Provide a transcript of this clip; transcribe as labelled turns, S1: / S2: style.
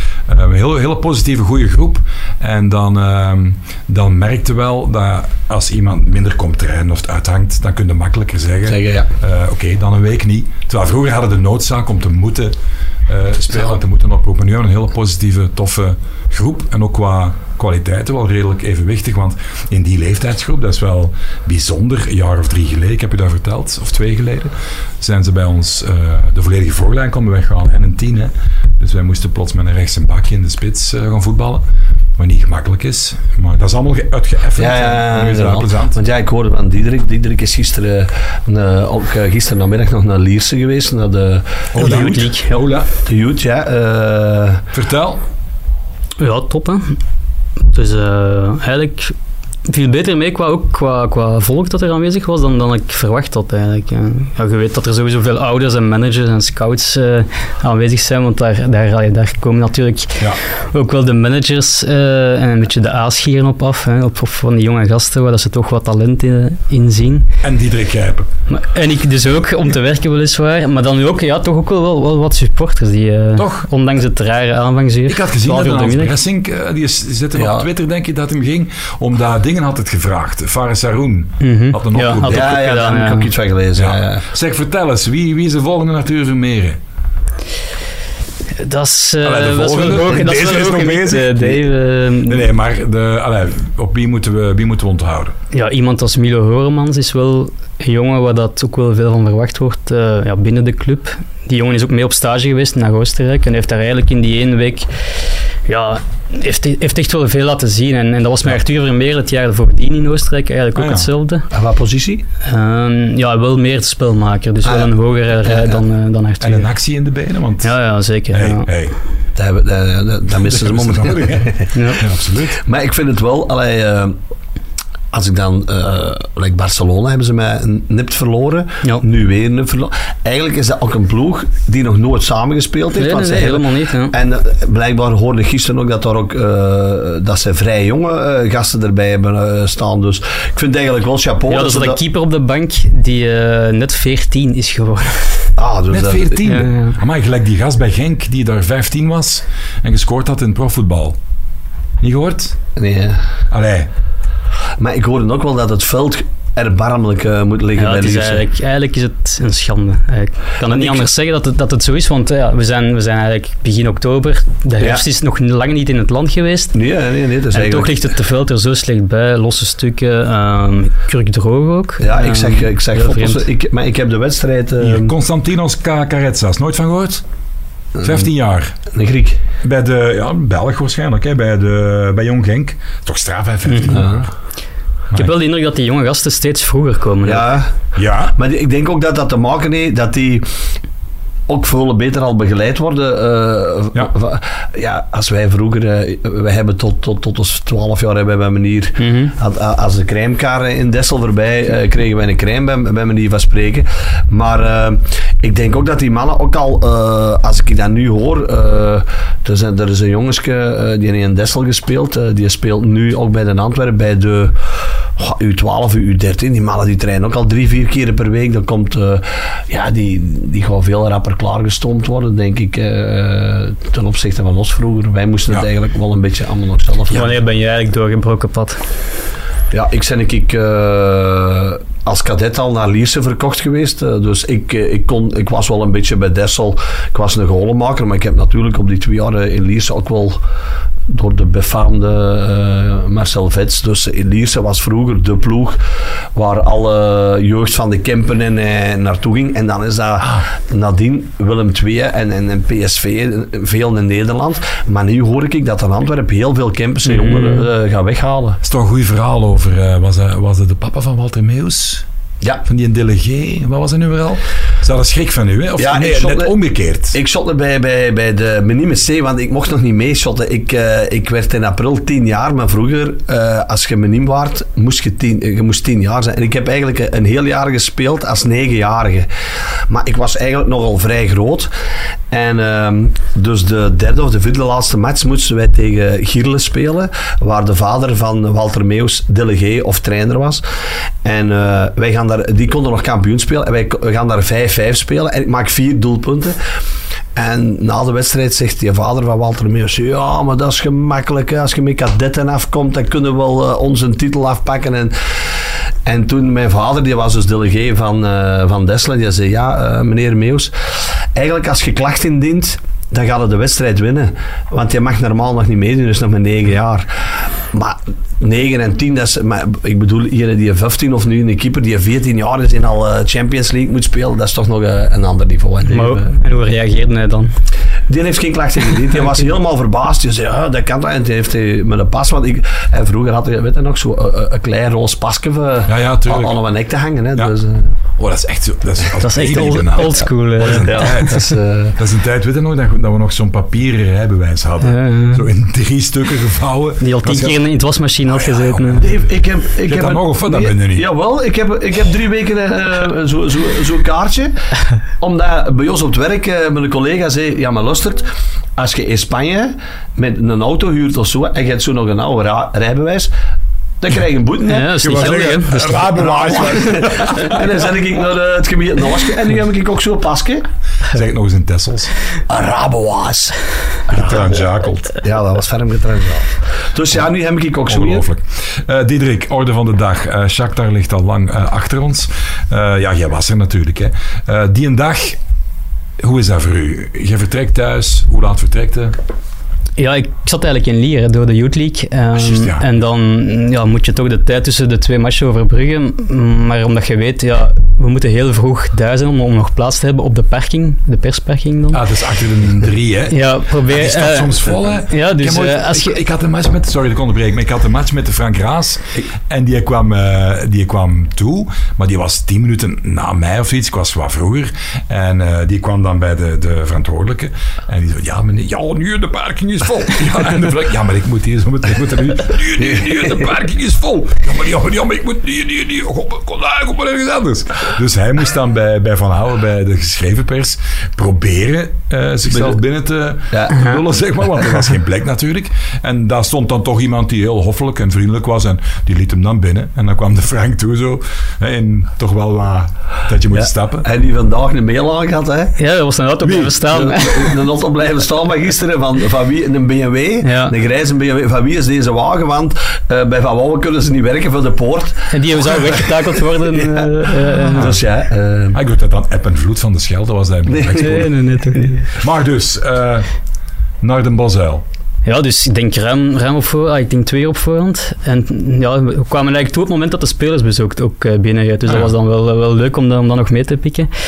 S1: eh, een hele, hele positieve, goede groep. En dan, ehm dan merkte wel dat als iemand minder komt trainen of het uithangt, dan kun je makkelijker zeggen...
S2: Zeggen, ja.
S1: Eh, Oké, dan een week niet. Terwijl vroeger hadden we de noodzaak om te moeten eh, spelen
S2: Ja.
S1: en te moeten oproepen. Nu hebben we een hele positieve, toffe groep. En ook qua kwaliteiten wel redelijk evenwichtig. Want in die leeftijdsgroep, dat is wel bijzonder. Een jaar of drie geleden, ik heb je dat verteld, of twee geleden, zijn ze bij ons eh, de volledige voorlijn komen weggaan. En een tien, hè. Dus wij moesten plots met een rechts en bakje in de spits eh, gaan voetballen. Wat niet gemakkelijk is. Maar dat is allemaal ge- uitgeëffend.
S2: Ja, ja,
S1: En
S2: ja,
S1: nu is dat
S2: inderdaad.
S1: plezant.
S2: Want ja, ik hoorde van Diederik. Diederik is gisteren, eh, ook eh, gisteren namiddag nog naar Lierse geweest, naar de,
S1: Oh,
S3: Ja,
S1: de
S3: goed.
S1: Youth. Ola,
S2: de youth, ja. eh,
S1: Vertel.
S3: Ja, top hè. Dus eh, eigenlijk viel beter mee qua, ook qua, qua volk dat er aanwezig was dan, dan ik verwacht had eigenlijk. Ja. Ja, je weet dat er sowieso veel ouders en managers en scouts eh, aanwezig zijn, want daar, daar, allee, daar komen natuurlijk
S1: Ja.
S3: ook wel de managers eh, en een beetje de aasgieren op af, hè, op, op van die jonge gasten waar dat ze toch wat talent in, in zien.
S1: En Diederik Grijpen.
S3: Maar, en ik dus ook, om te werken weliswaar, maar dan nu ook, ja, toch ook wel, wel, wel wat supporters die, eh,
S1: Toch?
S3: ondanks het rare aanvangsuur,
S1: Ik had gezien dat
S3: twaalf uur
S1: Hans
S3: de middag.
S1: Bressink, eh, die is- die zette
S2: Ja.
S1: op Twitter, denk ik, dat hem ging. Omdat dingen had het gevraagd. Fares Haroun
S3: Mhm.
S1: had een
S3: Ja,
S1: oproep.
S3: had ook
S2: ja, ja,
S3: gedaan,
S2: daar heb ik
S3: ja.
S2: ook iets van gelezen. Ja.
S1: Ja.
S2: ja.
S1: Zeg, vertel eens, wie, wie is de volgende Natuur Vermeeren?
S3: Dat is, eh,
S1: Allee, de
S3: dat is wel
S1: volgende.
S3: hoog. Dat
S1: Deze
S3: is wel
S1: is
S3: hoog
S1: nog
S3: gewicht,
S1: bezig.
S3: eh, Dave, eh,
S1: Nee, nee, maar de, allee, op wie moeten, we, wie moeten we onthouden?
S3: Ja, iemand als Milo Horemans is wel een jongen waar dat ook wel veel van verwacht wordt eh, ja, binnen de club. Die jongen is ook mee op stage geweest naar Oostenrijk en heeft daar eigenlijk in die één week... Ja, heeft, heeft echt wel veel laten zien. En, en dat was met Arthur Vermeer het jaar voordien in Oostenrijk eigenlijk
S1: Ah,
S3: ook
S1: ja.
S3: hetzelfde.
S2: En wat positie?
S3: Ehm, ja, wel meer spelmaker, dus
S2: Ah,
S3: wel
S2: ja.
S3: een hogere rij
S2: Ja, ja.
S3: dan, eh, dan Arthur.
S1: En een actie in de benen, want...
S3: ja, ja, zeker.
S1: Hey,
S3: ja.
S1: hey.
S2: Dat, hebben- dat, dat, dat missen ze
S1: Dat is
S2: momenteel.
S1: nodig, hè?
S3: Ja.
S1: Ja, absoluut.
S2: Maar ik vind het wel, allee, eh, als ik dan, eh like Barcelona hebben ze mij nipt verloren,
S3: Ja.
S2: nu weer nipt verloren. Eigenlijk is dat ook een ploeg die nog nooit samengespeeld heeft.
S3: Nee,
S2: want
S3: nee,
S2: ze
S3: nee,
S2: hebben-
S3: helemaal niet. Ja.
S2: en eh, blijkbaar hoorde ik gisteren ook dat, daar ook, eh, dat ze vrij jonge eh, gasten erbij hebben eh, staan. Dus ik vind het eigenlijk wel chapeau.
S3: Ja, er
S2: ze
S3: zat een keeper op de bank die eh, net 14 is geworden.
S2: Ah, dus
S1: Net
S2: dat-
S1: 14.
S3: Ja, ja.
S1: Maar gelijk die gast bij Genk die daar 15 was en gescoord had in profvoetbal. Niet gehoord?
S2: Nee, hè.
S1: Allee.
S2: maar ik hoorde ook wel dat het veld erbarmelijk eh, moet liggen
S3: Ja,
S2: bij
S3: het is
S2: Lierse.
S3: eigenlijk, eigenlijk is het een schande. Ik kan het niet
S2: ik-
S3: anders zeggen dat het, dat het zo is, want eh, ja, we, zijn, we zijn eigenlijk begin oktober. De herfst is nog lang niet in het land geweest.
S2: Nee, eh, nee, nee, dat is
S3: En toch
S2: eigenlijk...
S3: ligt het veld er zo slecht bij. Losse stukken, ehm kurkdroog ook.
S2: Ja, ik zeg,
S3: Ehm,
S2: ik zeg
S3: heel
S2: foto's,
S3: vreemd.
S2: ik, maar ik heb de wedstrijd... eh,
S1: Hier, Constantinos Karetsas. Nooit van gehoord? 15 jaar.
S2: een Griek.
S1: Bij de, ja, Belg waarschijnlijk, hè? Bij, de, bij Jong Genk. Toch straf, hè, 15
S2: Ja.
S1: jaar.
S3: Ik heb wel de indruk dat die jonge gasten steeds vroeger komen.
S2: Ja,
S1: Ja.
S2: maar die- ik denk ook dat dat te maken heeft dat die ook veel beter al begeleid worden. eh, v-
S1: Ja.
S2: v- ja, als wij vroeger, eh, we hebben tot, tot, tot ons 12 jaar hebben wij meneer
S3: Mhm.
S2: Had- a- Als de crèmekar in Dessel voorbij, eh, kregen wij een crème bij, bij manier van spreken. Maar eh, ik denk ook dat die mannen ook al, eh, als ik dat nu hoor, eh, er, zijn, er is een jongenske eh, die heeft in Dessel gespeeld, eh, die speelt nu ook bij de Antwerpen, bij de goh, U12, U13. Die mannen die trainen ook al drie, vier keren per week. Dan komt, eh, ja, die, die gaan veel rapper klaargestoomd worden, denk ik, eh, ten opzichte van ons vroeger. Wij moesten het
S1: Ja.
S2: eigenlijk wel een beetje allemaal nog zelf doen.
S3: Wanneer ben je eigenlijk doorgebroken pad?
S2: Ja, ik ben ik, eh, als kadet al naar Lierse verkocht geweest. eh, dus ik, eh, ik, kon, ik was wel een beetje bij Dessel. Ik was een golenmaker, maar ik heb natuurlijk op die twee jaar eh, in Lierse ook wel door de befaamde eh, Marcel Vets. Dus in Lierse was vroeger de ploeg waar alle jeugd van de Kempen en, eh, naartoe ging. En dan is dat nadien Willem II en, en, en PSV, eh, veel in Nederland. Maar nu hoor ik dat in Antwerpen heel veel Kempers en jongeren eh, gaan weghalen.
S1: Dat is toch een goed verhaal over. eh, was, dat, was dat de papa van Walter Meus?
S2: Ja,
S1: Van die delegé? Wat was dat nu weer al? Is dat een schrik van u, hè? Of
S2: Ja, ik
S1: nee,
S2: zat
S1: net
S2: net-
S1: omgekeerd.
S2: Ik shotte bij, bij, bij de Minimus C, want ik mocht nog niet meeshotten. Ik, eh, ik werd in april 10 jaar, maar vroeger, eh, als je minim waard, moest je, tien, eh, je moest 10 jaar zijn. En ik heb eigenlijk een, een heel jaar gespeeld als 9-jarige. Maar ik was eigenlijk nogal vrij groot. En ehm, dus de derde of de vierde laatste match moesten wij tegen Gierle spelen, waar de vader van Walter Meus delegé of trainer was. En eh, wij gaan daar, die konden nog kampioen spelen. En wij ko- we gaan daar 5-5 spelen. En ik maak vier doelpunten. En na de wedstrijd zegt je vader van Walter Meers, ja, maar dat is gemakkelijk. hè. Als je met kadetten afkomt, dan kunnen we wel eh, ons een titel afpakken. En, en toen mijn vader, die was dus delegé van, eh van Desselen, die zei, ja, eh, meneer Meus, eigenlijk als je klacht indient, dan gaat het de wedstrijd winnen. Want je mag normaal nog niet meedoen, dus nog maar negen jaar. Maar 9 en 10, dat is, maar ik bedoel, hier die 15 of nu een keeper die 14 jaar is en al eh, Champions League moet spelen, dat is toch nog eh, een ander niveau. hè.
S3: Maar, hoe- en hoe reageerde hij dan?
S2: Die heeft geen klachten gediend. Die was helemaal verbaasd. Die zei, ja, dat kan dat. En die heeft hij met een pas. Want ik, en vroeger had hij, weet je nog, zo eh, eh, een klein roze pasje eh,
S1: Ja, ja,
S2: aan
S1: tuurlijk.
S2: aan mijn nek te hangen. Hè.
S1: Ja.
S2: Dus, eh,
S1: Oh, dat is echt zo. Dat is,
S3: Dat is echt
S1: heel
S3: old,
S1: genaamd.
S3: old school. eh.
S2: ja, dat is, eh,
S1: Dat is een tijd, weet je nog, dat, dat we nog zo'n papieren rijbewijs hadden.
S3: Ja, ja.
S1: Zo in drie stukken gevouwen.
S3: Die al
S1: Dat
S3: tien
S1: is
S3: keer in, in het wasmachine had gezeten. hè.
S2: Dave, ik heb... Ik heb
S1: dat
S2: een-
S1: nog of dat
S2: nee,
S1: ben je niet?
S2: Jawel, ik heb, ik heb drie weken eh, zo- zo- zo'n kaartje. Omdat bij ons op het werk eh, mijn collega zei, ja maar luistert, als je in Spanje met een auto huurt of zo, en je hebt zo nog een oude ra- rijbewijs, dan krijg je een boete. hè.
S3: Ja, dat is
S1: Je
S3: niet
S1: wou
S3: geldig,
S1: zeggen,
S3: hè. Dat is toch-
S2: en dan zet ik naar eh, het gebied Noorske en nu heb ik ook zo'n pasje.
S1: Zeg het nog eens in Tessels.
S2: Araboa's.
S1: Getraanjakeld.
S2: Ja, dat was ferm getrouwd. Dus ja, nu heb ik ook zo'n.
S1: Ongelooflijk. Eh Diederik, orde van de dag. Eh Shakhtar ligt al lang eh, achter ons. Eh, ja, jij was er natuurlijk. Hè. Eh, die een dag, hoe is dat voor u? Je vertrekt thuis. Hoe laat vertrekt je?
S3: Ja, ik ik zat eigenlijk in Lier hè, door de Youth League. Ehm,
S1: juist, ja.
S3: En dan ja, moet je toch de tijd tussen de twee matchen overbruggen. Mm, Maar omdat je weet, ja, we moeten heel vroeg daar zijn om, om nog plaats te hebben op de parking, de persparking dan.
S1: Ah, dat is achter de drie, hè?
S3: Ja, probeer...
S1: Die staat
S3: eh,
S1: soms vol, hè?
S3: Ja,
S1: ik,
S3: dus
S1: heb ooit-
S3: eh, als
S1: ik-
S3: je...
S1: ik had een match met... Sorry dat ik onderbreek, maar ik had een match met de Frank Raas. En die kwam, eh, die kwam toe, maar die was tien minuten na mij of iets. Ik was wat vroeger. En eh, die kwam dan bij de, de verantwoordelijke. En die zei, ja meneer, ja nu de parking is vol. Ja, en de Frank, ja maar ik moet hier zo meteen... Ik moet er nu, nu, nu, nu, de parking is vol. Ja maar, ja, maar, ja, maar ik moet nu, nu, nu. Kom, kom daar, kom maar ergens anders. Dus hij moest dan bij, bij Van Houwen, bij de geschreven pers, proberen eh, zichzelf binnen te,
S2: Ja.
S1: te lullen, zeg maar, want er was geen plek natuurlijk. En daar stond dan toch iemand die heel hoffelijk en vriendelijk was en die liet hem dan binnen. En dan kwam de Frank toe zo, hè, en toch wel wat dat je moet stappen.
S2: En die vandaag een mail aan had, hè?
S3: Ja, dat was een auto blijven staan.
S2: Een een auto blijven staan, maar gisteren van, van wie, een BMW,
S3: Ja.
S2: een grijze BMW, van wie is deze wagen? Want eh, bij Van Wallen kunnen ze niet werken voor de poort.
S3: En die zou weggetakeld worden.
S2: Ja.
S3: eh, eh, eh.
S2: Dus ja, eh,
S1: Ah, ik dacht dat dan App en Vloed van de Schelde was daar.
S2: Nee.
S3: eh, Nee, nee, nee, toch niet.
S1: Maar dus, eh, naar de Bosuil.
S3: Ja, dus ik denk ruim, ruim op voorhand. Ah, ik denk twee uur op voorhand. En ja, we kwamen eigenlijk toe op het moment dat de spelers bezocht ook eh, binnenrijdt. Dus
S1: Ah,
S3: dat
S1: ja.
S3: was dan wel, wel leuk om dan, om dan nog mee te pikken.